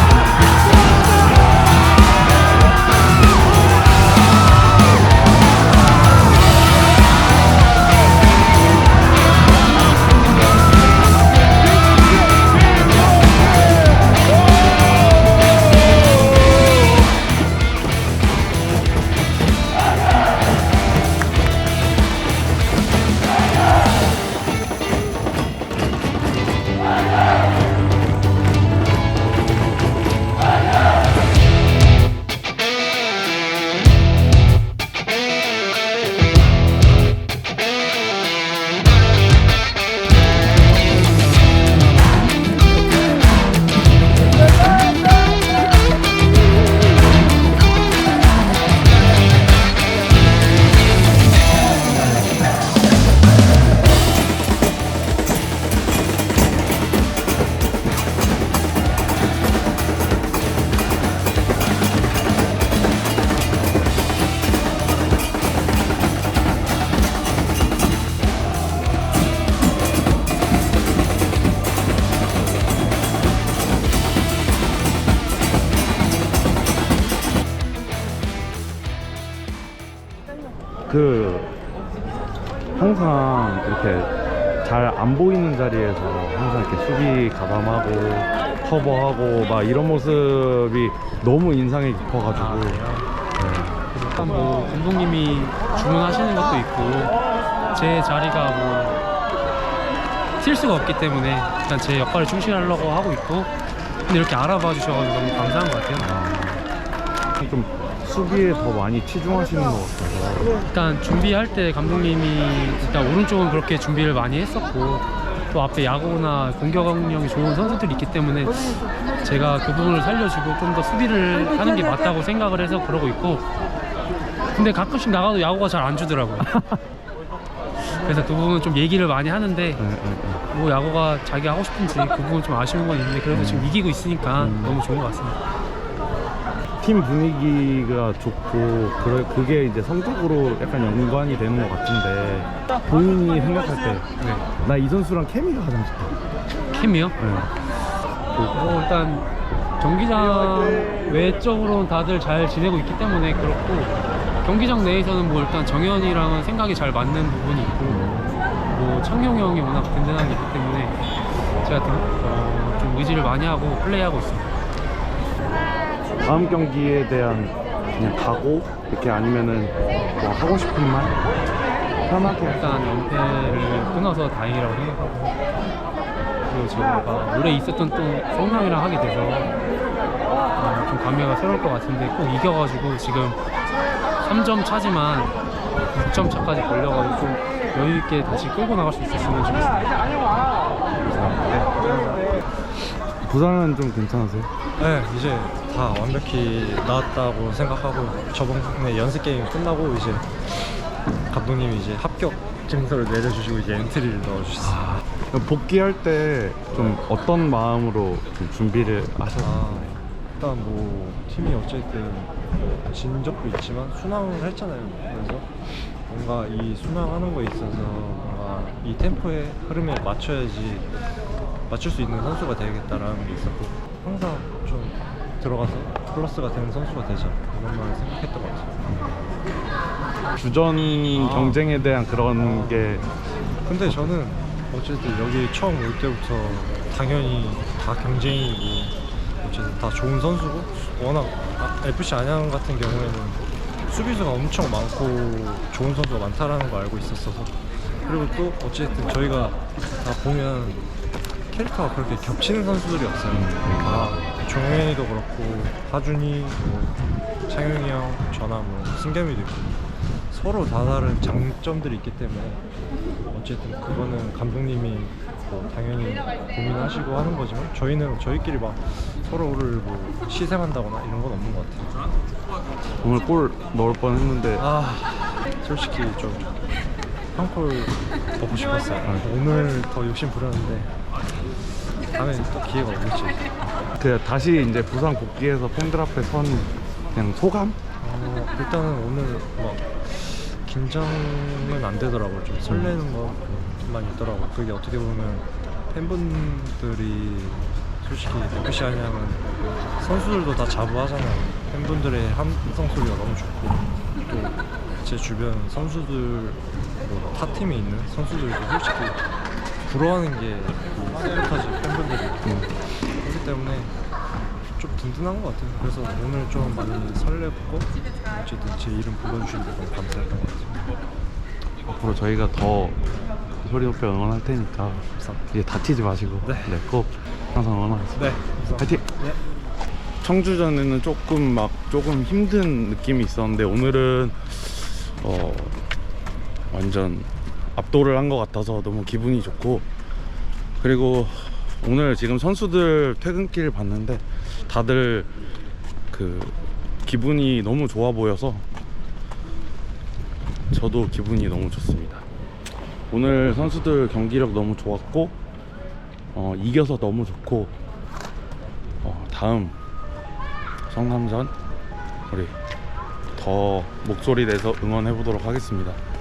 그 항상 이렇게 잘 안 보이는 자리에서 항상 이렇게 수비 가담하고 커버하고 막 이런 모습이 너무 인상이 깊어가지고 아? 네. 일단 뭐 감독님이 주문하시는 것도 있고 제 자리가 뭐 튈 수가 없기 때문에 일단 제 역할을 충실하려고 하고 있고 근데 이렇게 알아봐 주셔가지고 너무 감사한 것 같아요. 좀 수비에 더 많이 치중하시는 것 같아서 일단 준비할 때 감독님이 일단 오른쪽은 그렇게 준비를 많이 했었고 또 앞에 야구나 공격력이 좋은 선수들이 있기 때문에 제가 그 부분을 살려주고 좀 더 수비를 하는 게 맞다고 생각을 해서 그러고 있고 근데 가끔씩 나가도 야구가 잘 안 주더라고요. 그래서 그 부분은 좀 얘기를 많이 하는데 네, 네, 네. 뭐 야구가 자기 하고 싶은지 그 부분 좀 아쉬운 건 있는데 그래도 지금 이기고 있으니까 너무 좋은 것 같습니다. 팀 분위기가 좋고 그래, 그게 이제 성적으로 약간 연관이 되는 것 같은데 본인이 생각할 때 나 이 선수랑 케미가 가장 좋다 캠이요? 네. 뭐 일단 경기장 외적으로는 다들 잘 지내고 있기 때문에 그렇고 경기장 내에서는 뭐 일단 정현이랑은 생각이 잘 맞는 부분이 있고 뭐 창용 형이 워낙 든든한 게 있기 때문에 제가 좀, 어, 좀 의지를 많이 하고 플레이하고 있습니다. 다음 경기에 대한 그냥 각오? 이렇게 아니면은 뭐 하고 싶은 말? 편하게. 일단 연패를 끊어서 다행이라고 생각하고. 그리고 제가 올해 있었던 또 성남이랑 하게 돼서 어, 좀 감회가 새로울 것 같은데 꼭 이겨가지고 지금 3점 차지만 6점 차까지 걸려가지고 좀 여유 있게 다시 끌고 나갈 수 있었으면 좋겠습니다. 부산은 좀 괜찮으세요? 네, 이제 다 완벽히 나왔다고 생각하고 저번에 연습 게임 끝나고 이제 감독님이 이제 합격 증서를 내려주시고 이제 엔트리를 넣어주셨어요. 복귀할 때 좀 어떤 마음으로 좀 준비를 하셨나요? 아, 일단 뭐 팀이 어쨌든 진 적도 있지만 순항을 했잖아요. 그래서 뭔가 이 순항하는 거에 있어서 뭔가 이 템포의 흐름에 맞춰야지 맞출 수 있는 선수가 되겠다라는 게 있었고 항상 좀 들어가서 플러스가 되는 선수가 되자 이런 말 생각했던 것 같아요. 주전 아. 경쟁에 대한 그런 게 근데 저는 어쨌든 여기 처음 올 때부터 당연히 다 경쟁이고 어쨌든 다 좋은 선수고 워낙 아, FC 안양 같은 경우에는 수비수가 엄청 많고 좋은 선수가 많다라는 거 알고 있었어서 그리고 또 어쨌든 저희가 다 보면 캐릭터가 그렇게 겹치는 선수들이 없어요. 다 종현이도 그렇고 하준이, 뭐 창용이 형, 저나 뭐 승겸이도 있고 서로 다 다른 장점들이 있기 때문에 어쨌든 그거는 감독님이 뭐 당연히 고민하시고 하는 거지만 저희는 저희끼리 막 서로를 뭐 시샘한다거나 이런 건 없는 것 같아요. 오늘 골 넣을 뻔 했는데 아 솔직히 좀 한골 넣고 싶었어요. 오늘 더 욕심 부렸는데 다음에 또 기회가 오겠지. 그 다시 이제 부산 복귀해서 팬들 앞에 선 그냥 소감? 어, 일단은 오늘 막 긴장은 안 되더라고요. 좀 설레는 것만 있더라고요. 그게 어떻게 보면 팬분들이 솔직히 FC 안양은 선수들도 다 자부하잖아요. 팬분들의 함성 소리가 너무 좋고 또 제 주변 선수들 뭐 타 팀에 있는 선수들도 솔직히 부러워하는 게그 스포타지 팬분들이 그렇기 때문에 좀 든든한 것 같아요. 그래서 오늘 좀 많이 설레고 어쨌든 제 이름 불러주시는 게 너무 감사했던 것 같아요. 앞으로 저희가 더 소리 높게 응원할 테니까 이제 다치지 마시고 네. 네, 꼭 항상 응원하겠습니다. 네, 감사합니다. 파이팅! 네. 청주전에는 조금 막 조금 힘든 느낌이 있었는데 오늘은 어 완전 압도를 한 것 같아서 너무 기분이 좋고 그리고 오늘 지금 선수들 퇴근길 봤는데 다들 그 기분이 너무 좋아 보여서 저도 기분이 너무 좋습니다. 오늘 선수들 경기력 너무 좋았고 어, 이겨서 너무 좋고 어, 다음 성남전 우리 더 목소리 내서 응원해 보도록 하겠습니다.